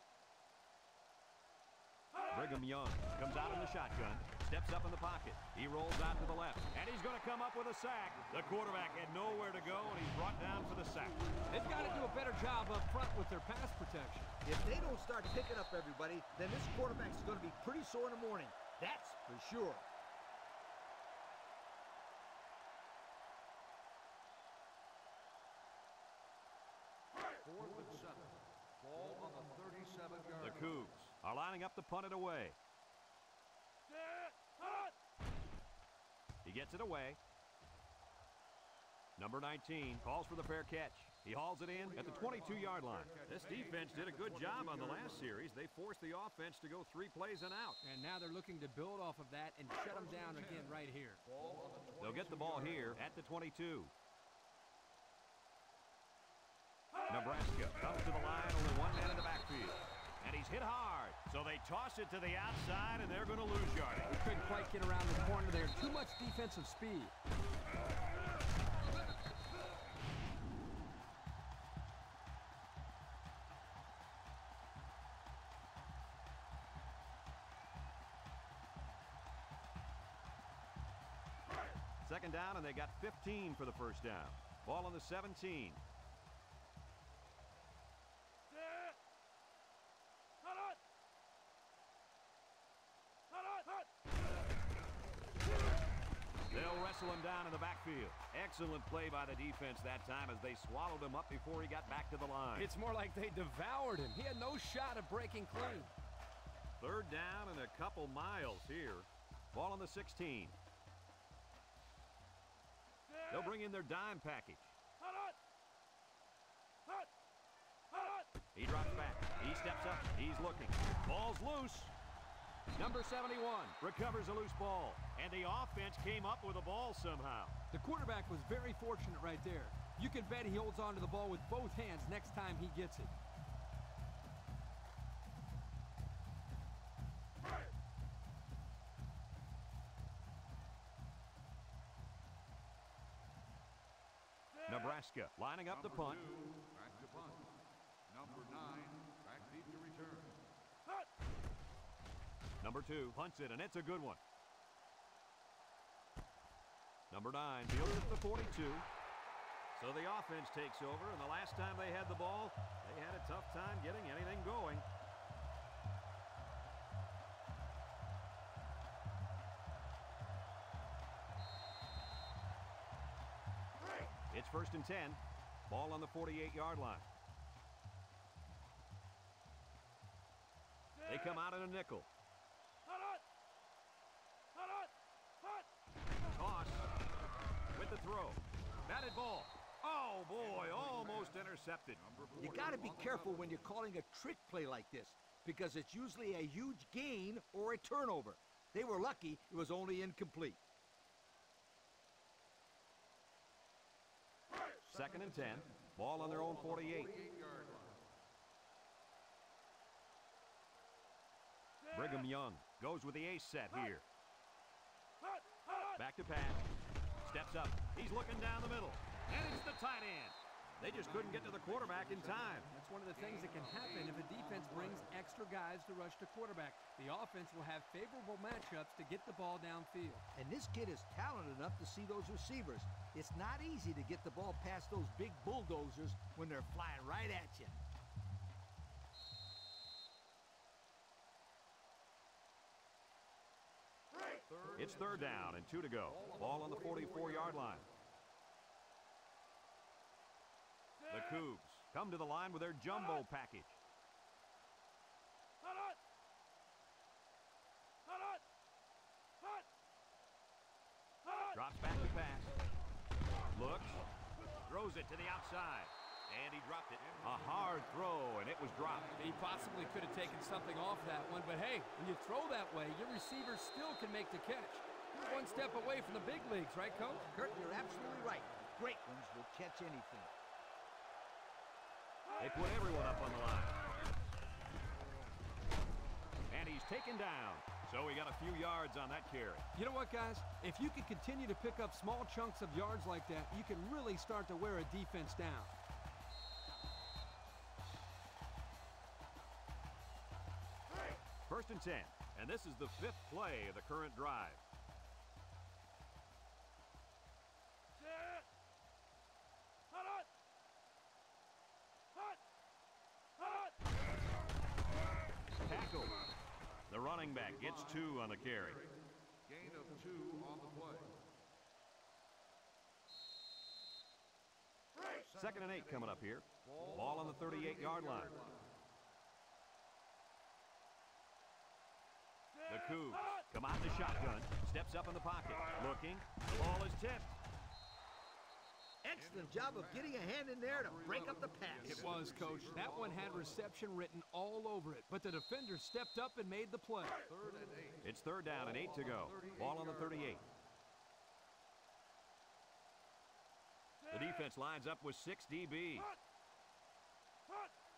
Brigham Young comes out in the shotgun, steps up in the pocket. He rolls out to the left, and he's going to come up with a sack. The quarterback had nowhere to go, and he's brought down for the sack. They've got to do a better job up front with their pass protection. If they don't start picking up everybody, then this quarterback's going to be pretty sore in the morning. That's for sure. Fourth and seven. Ball on the 37-yard The. Cougs are lining up to punt it away. He gets it away. Number 19 calls for the fair catch. He hauls it in at the 22-yard line. This defense did a good job on the last series. They forced the offense to go three plays and out. And now they're looking to build off of that and shut them down again right here. They'll get the ball here at the 22. Nebraska comes to the line, only one man in the backfield. He's hit hard. So they toss it to the outside, and they're going to lose yardage. Couldn't quite get around the corner there. Too much defensive speed. Second down, and they got 15 for the first down. Ball on the 17. They'll wrestle him down in the backfield. Excellent play by the defense that time as they swallowed him up before he got back to the line. It's more like they devoured him. He had no shot of breaking clean. Third down and a couple miles here. Ball on the 16. They'll bring in their dime package. He drops back. He steps up. He's looking. Ball's loose. Number 71 recovers a loose ball. And the offense came up with a ball somehow. The quarterback was very fortunate right there. You can bet he holds on to the ball with both hands next time he gets it. Nebraska lining up the punt. Two, back to punt. Number nine, back deep to return. Number two punts it, and it's a good one. Number nine fields at the 42. So the offense takes over, and the last time they had the ball, they had a tough time getting anything going. It's first and 10. Ball on the 48-yard line. They come out in a nickel. Toss with the throw. Batted ball. Oh, boy, almost intercepted. You got to be careful when you're calling a trick play like this because it's usually a huge gain or a turnover. They were lucky it was only incomplete. Second and 10. Ball on their own 48. 48-yard. Brigham Young goes with the ace set here. Back to pass. Steps up. He's looking down the middle. And it's the tight end. They just couldn't get to the quarterback in time. That's one of the things that can happen if a defense brings extra guys to rush the quarterback. The offense will have favorable matchups to get the ball downfield. And this kid is talented enough to see those receivers. It's not easy to get the ball past those big bulldozers when they're flying right at you. It's third down and two to go. Ball on the 44-yard line. The Cougs come to the line with their jumbo package. Drops back to pass. Looks. Throws it to the outside. And he dropped it. A hard throw, and it was dropped. He possibly could have taken something off that one, but hey, when you throw that way, your receiver still can make the catch. You're one step away from the big leagues, right, Coach? Kirk, you're absolutely right. Great ones will catch anything. They put everyone up on the line. And he's taken down. So he got a few yards on that carry. You know what, guys? If you can continue to pick up small chunks of yards like that, you can really start to wear a defense down. And 10. And this is the fifth play of the current drive. Tackle. The running back gets two on the carry. Gain of two on the play. Second and eight coming up here. Ball on the 38-yard line. The come out in the shotgun. Steps up in the pocket. Looking. The ball is tipped. Excellent job of getting a hand in there to break up the pass. It was, Coach. That one had reception written all over it, but the defender stepped up and made the play. Third. It's third down and eight to go. Ball on the 38. The defense lines up with six DB.